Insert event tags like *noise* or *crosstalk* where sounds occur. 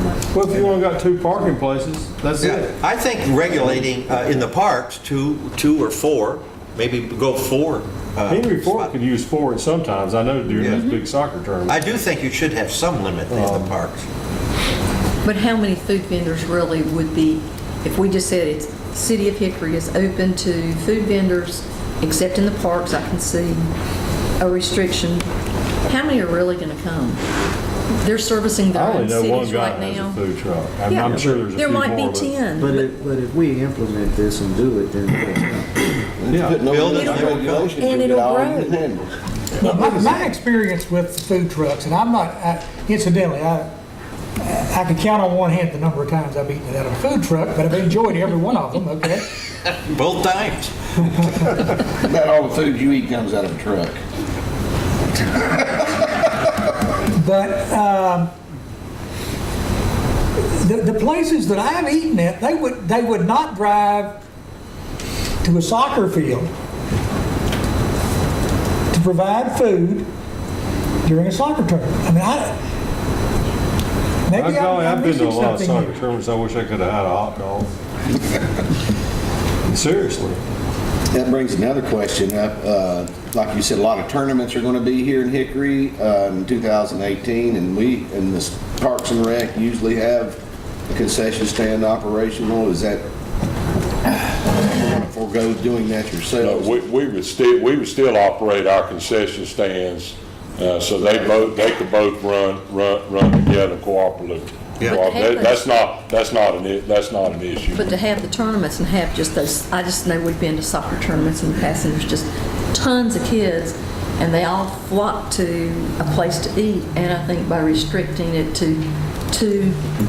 Well, if you only got two parking places, that's Yeah, it. I think regulating uh, in the parks, two, two or four, maybe go four. uh, Henry Ford could use four at sometimes. I know during those big soccer tournaments. I do think you should have some limit in Um, the parks. But how many food vendors really would be, if we just said it's, City of Hickory is open to food vendors, except in the parks, I can see a restriction. How many are really going to come? They're servicing their I only own know one cities guy right has a now. food truck. I mean, Yeah, I'm sure there's a There few more. might be but- 10. But if, but if we implement this and do it, then Put no Build it, limit on it'll grow. regulations, And you'll get it'll all the grow. vendors. Well, My, my experience with food trucks, and I'm not, I- incidentally, I, I can count on one hand the number of times I've eaten at a food truck, but I've enjoyed every one of them, okay? Both times. About all the food you eat comes out of a truck. But um, the the places that I've eaten at, they would, they would not drive to a soccer field to provide food during a soccer tournament. I mean, I, I'm maybe telling you, I'm I've been to a missing lot of something soccer here. tournaments. I wish I could have had a hot dog. *laughs* Seriously. That brings another question up. Uh, Like you said, a lot of tournaments are going to be here in Hickory uh, in 2018, and we, and the Parks and Rec usually have a concession stand operational. Is that, forego doing that No, yourselves? we, we would still, we would still operate our concession stands, uh, so they both, they could both run, run, run together cooperatively. Yeah. But they That- That's not, that's not an, i- that's not an issue. But to have the tournaments and have just those, I just know we've been to soccer tournaments in the past, and there's just tons of kids, and they all flock to a place to eat, and I think by restricting it to two,